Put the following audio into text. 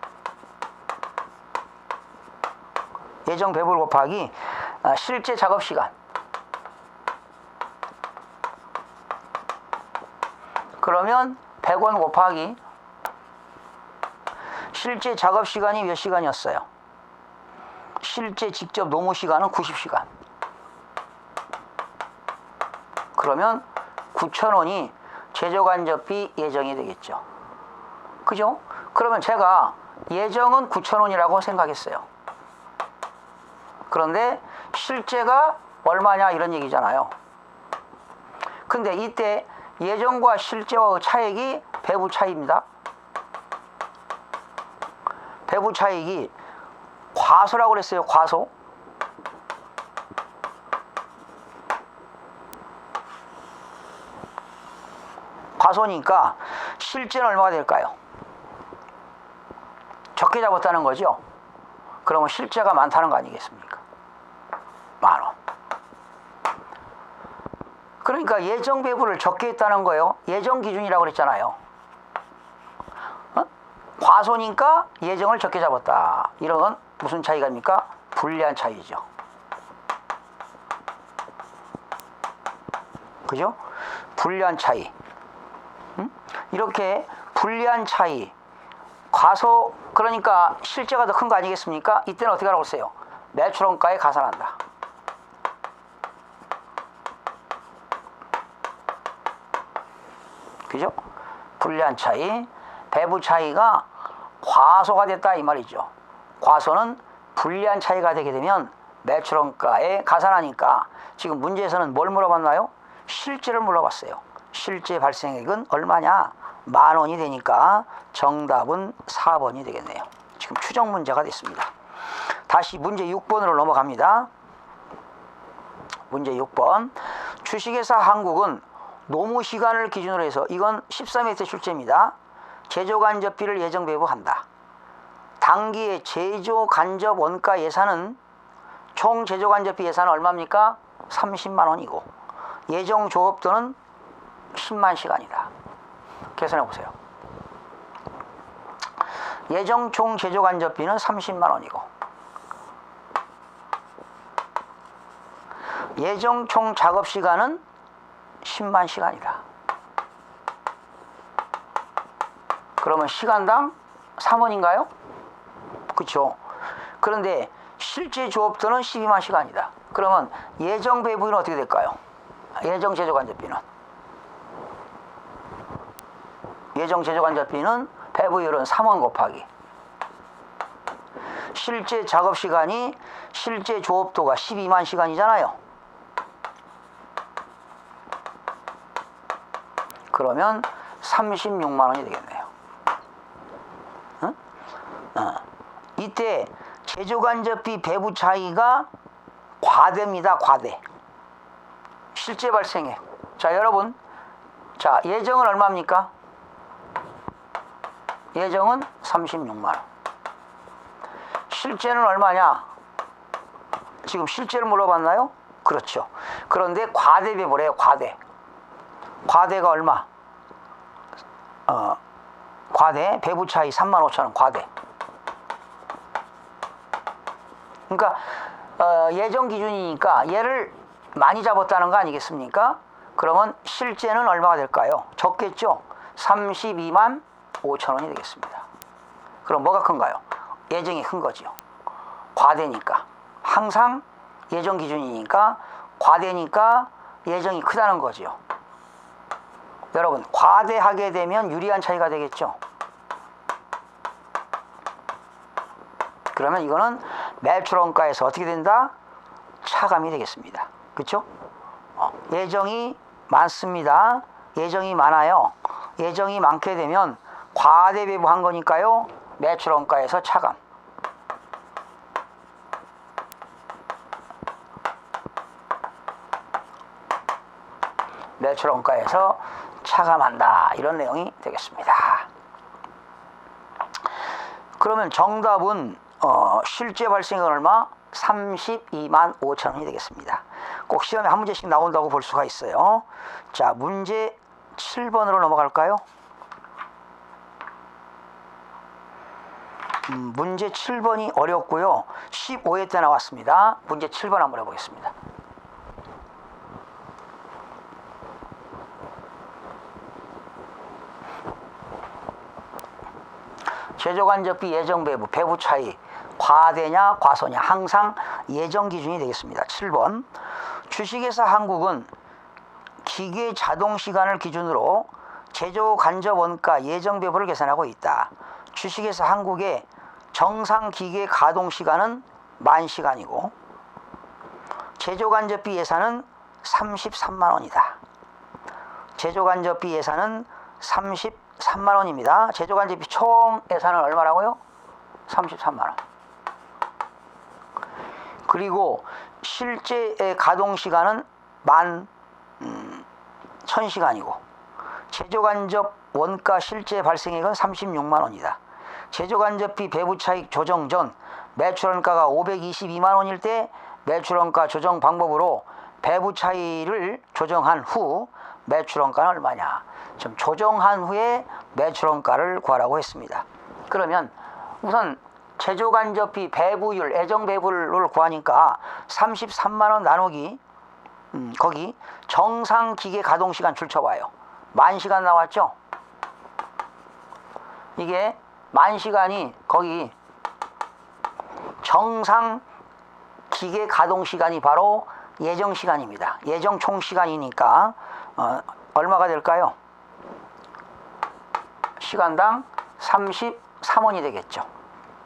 예정 배부율 곱하기 아, 실제 작업 시간 그러면 100원 곱하기 실제 작업 시간이 몇 시간이었어요? 실제 직접 노무 시간은 90시간 그러면 9,000원이 제조간접비 예정이 되겠죠. 그죠? 그러면 제가 예정은 9,000원이라고 생각했어요. 그런데 실제가 얼마냐 이런 얘기잖아요. 근데 이때 예정과 실제와의 차액이 배부 차이입니다. 배부 차익이 과소라고 그랬어요. 과소. 과소니까 실제는 얼마가 될까요? 적게 잡았다는 거죠. 그러면 실제가 많다는 거 아니겠습니까? 만 원. 그러니까 예정 배부를 적게 했다는 거예요. 예정 기준이라고 그랬잖아요. 어? 과소니까 예정을 적게 잡았다. 이런 건 무슨 차이가입니까? 불리한 차이죠. 그죠? 불리한 차이. 이렇게 불리한 차이, 과소 그러니까 실제가 더 큰 거 아니겠습니까? 이때는 어떻게 하라고 했어요? 매출원가에 가산한다. 그죠? 불리한 차이, 배부 차이가 과소가 됐다 이 말이죠. 과소는 불리한 차이가 되게 되면 매출원가에 가산하니까 지금 문제에서는 뭘 물어봤나요? 실제를 물어봤어요. 실제 발생액은 얼마냐? 만 원이 되니까 정답은 4번이 되겠네요. 지금 추정 문제가 됐습니다. 다시 문제 6번으로 넘어갑니다. 문제 6번. 주식회사 한국은 노무 시간을 기준으로 해서 이건 13회 출제입니다. 제조 간접비를 예정 배부한다. 당기의 제조 간접 원가 예산은 총 제조 간접비 예산은 얼마입니까? 30만 원이고 예정 조업도는 10만 시간이다. 계산해 보세요. 예정 총 제조 간접비는 30만 원이고 예정 총 작업 시간은 10만 시간이다. 그러면 시간당 3원인가요? 그렇죠. 그런데 실제 조업도는 12만 시간이다. 그러면 예정 배부는 어떻게 될까요? 예정 제조 간접비는 예정 제조 간접비는 배부율은 3원 곱하기 실제 작업 시간이 실제 조업도가 12만 시간이잖아요. 그러면 36만 원이 되겠네요. 응? 어. 이때 제조간접비 배부 차이가 과대입니다. 과대. 실제 발생액. 자, 여러분. 자, 예정은 얼마입니까? 예정은 36만 원. 실제는 얼마냐? 지금 실제를 물어봤나요? 그렇죠. 그런데 과대 배부래요. 과대. 과대가 얼마? 어, 과대 배부 차이 3만 5천 원 과대. 그러니까 어, 예정 기준이니까 얘를 많이 잡았다는 거 아니겠습니까? 그러면 실제는 얼마가 될까요? 적겠죠. 32만 5천 원이 되겠습니다. 그럼 뭐가 큰가요? 예정이 큰 거지요. 과대니까. 항상 예정 기준이니까 과대니까 예정이 크다는 거지요. 여러분, 과대하게 되면 유리한 차이가 되겠죠. 그러면 이거는 매출 원가에서 어떻게 된다? 차감이 되겠습니다. 그렇죠? 어, 예정이 많습니다. 예정이 많아요. 예정이 많게 되면 과대 배부한 거니까요. 매출 원가에서 차감. 매출 원가에서 차감한다. 이런 내용이 되겠습니다. 그러면 정답은 어, 실제 발생은 얼마? 32만 5천 원이 되겠습니다. 꼭 시험에 한 문제씩 나온다고 볼 수가 있어요. 자, 문제 7번으로 넘어갈까요? 음, 문제 7번이 어렵고요. 15회 때 나왔습니다. 문제 7번 한번 해보겠습니다. 제조간접비 예정 배부 배부 차이 과대냐 과소냐 항상 예정 기준이 되겠습니다. 7번 주식회사 한국은 기계 자동 시간을 기준으로 제조 간접 원가 예정 배부를 계산하고 있다. 주식회사 한국의 정상 기계 가동 시간은 만 시간이고 제조 간접비 예산은 33만 원이다. 제조 간접비 예산은 33만 원입니다. 제조 간접비 총 예산은 얼마라고요? 33만 원. 그리고 실제 가동 시간은 만 음, 1000시간이고 제조 간접 원가 실제 발생액은 36만 원이다. 제조 간접비 배부 차익 조정 전 매출 원가가 522만 원일 때 매출 원가 조정 방법으로 배부 차이를 조정한 후 매출 원가는 얼마냐? 좀 조정한 후에 매출 원가를 구하라고 했습니다. 그러면 우선 제조 간접비 배부율, 애정 배부를 구하니까 33만 원 나누기 음, 거기 정상 기계 가동 시간 줄쳐봐요. 만 시간 나왔죠? 이게 만 시간이 거기 정상 기계 가동 시간이 바로 예정 시간입니다. 예정 총 시간이니까 어, 얼마가 될까요? 시간당 33원이 되겠죠.